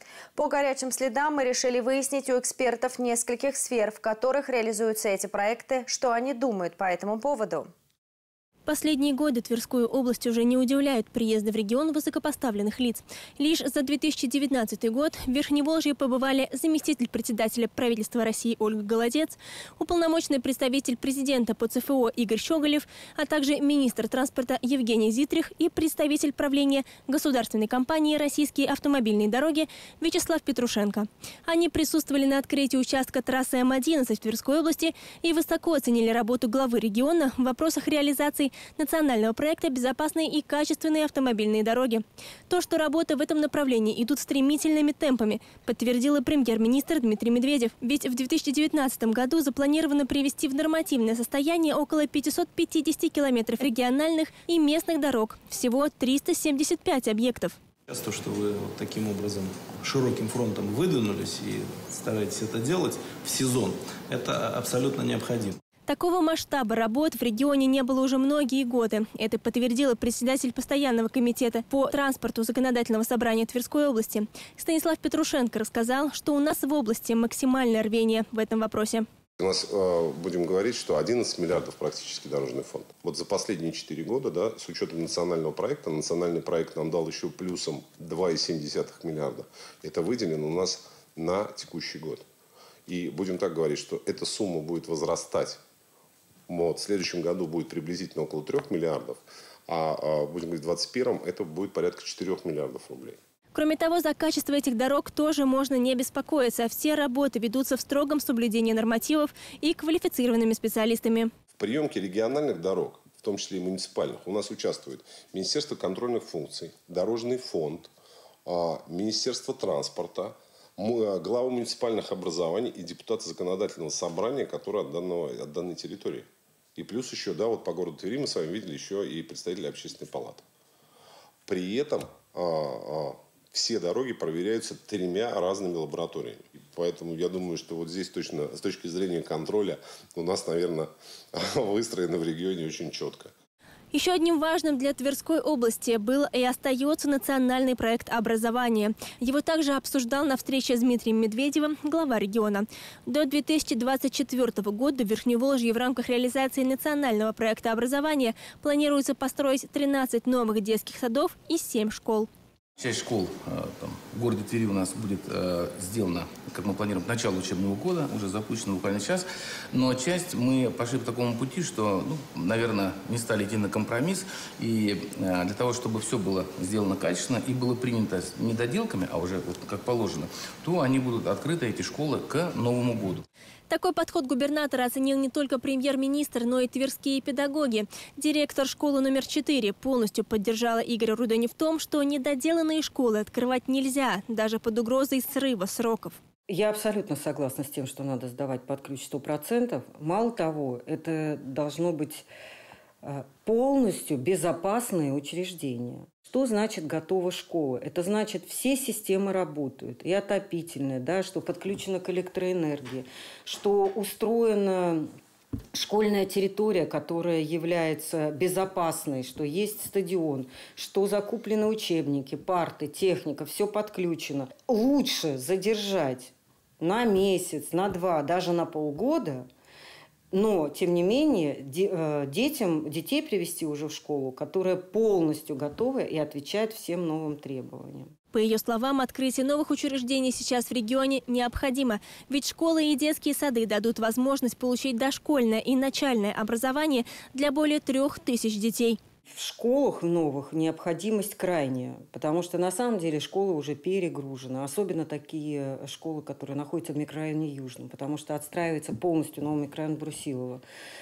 По горячим следам мы решили выяснить у экспертов нескольких сфер, в которых реализуются эти проекты, что они думают по этому поводу. Последние годы Тверскую область уже не удивляют приезды в регион высокопоставленных лиц. Лишь за 2019 год в Верхневолжье побывали заместитель председателя правительства России Ольга Голодец, уполномоченный представитель президента по ЦФО Игорь Щеголев, а также министр транспорта Евгений Зитрих и представитель правления государственной компании «Российские автомобильные дороги» Вячеслав Петрушенко. Они присутствовали на открытии участка трассы М11 в Тверской области и высоко оценили работу главы региона в вопросах реализации национального проекта «Безопасные и качественные автомобильные дороги». То, что работы в этом направлении идут стремительными темпами, подтвердил и премьер-министр Дмитрий Медведев. Ведь в 2019 году запланировано привести в нормативное состояние около 550 километров региональных и местных дорог. Всего 375 объектов. То, что вы вот таким образом широким фронтом выдвинулись и стараетесь это делать в сезон, это абсолютно необходимо. Такого масштаба работ в регионе не было уже многие годы. Это подтвердила председатель постоянного комитета по транспорту законодательного собрания Тверской области. Станислав Петрушенко рассказал, что у нас в области максимальное рвение в этом вопросе. У нас, э, будем говорить, что 11 миллиардов практически дорожный фонд. Вот за последние 4 года, да, с учетом национального проекта, национальный проект нам дал еще плюсом 2,7 миллиарда. Это выделено у нас на текущий год. И будем так говорить, что эта сумма будет возрастать вот, в следующем году будет приблизительно около 3 миллиардов, а, а будем говорить, в 2021 это будет порядка 4 миллиардов рублей. Кроме того, за качество этих дорог тоже можно не беспокоиться. Все работы ведутся в строгом соблюдении нормативов и квалифицированными специалистами. В приемке региональных дорог, в том числе и муниципальных, у нас участвует Министерство контрольных функций, Дорожный фонд, а, Министерство транспорта, а, глава муниципальных образований и депутаты законодательного собрания, которые от, данного, от данной территории. И плюс еще, да, вот по городу Твери мы с вами видели еще и представители общественной палаты. При этом а, а, все дороги проверяются тремя разными лабораториями. Поэтому я думаю, что вот здесь точно с точки зрения контроля у нас, наверное, выстроено в регионе очень четко. Еще одним важным для Тверской области был и остается национальный проект образования. Его также обсуждал на встрече с Дмитрием Медведевым глава региона. До 2024 года в Верхневолжье в рамках реализации национального проекта образования планируется построить 13 новых детских садов и 7 школ. Часть школ э, там, в городе Твери у нас будет э, сделана, как мы планируем, к началу учебного года, уже запущена буквально сейчас. Но часть мы пошли по такому пути, что, ну, наверное, не стали идти на компромисс. И э, для того, чтобы все было сделано качественно и было принято не доделками, а уже вот как положено, то они будут открыты, эти школы, к Новому году. Такой подход губернатора оценил не только премьер-министр, но и тверские педагоги. Директор школы номер 4 полностью поддержала Игоря Рудони в том, что недоделанные школы открывать нельзя, даже под угрозой срыва сроков. Я абсолютно согласна с тем, что надо сдавать под ключ 100%. Мало того, это должно быть полностью безопасные учреждения. Что значит готова школа? Это значит, все системы работают. И отопительная, да, что подключена к электроэнергии, что устроена школьная территория, которая является безопасной, что есть стадион, что закуплены учебники, парты, техника, все подключено. Лучше задержать на месяц, на два, даже на полгода – но, тем не менее, э, детям, детей привести уже в школу, которая полностью готова и отвечает всем новым требованиям. По ее словам, открытие новых учреждений сейчас в регионе необходимо, ведь школы и детские сады дадут возможность получить дошкольное и начальное образование для более трех тысяч детей. В школах новых необходимость крайняя, потому что на самом деле школы уже перегружены, особенно такие школы, которые находятся в микрорайоне Южном, потому что отстраивается полностью новый микрорайон Брусилова,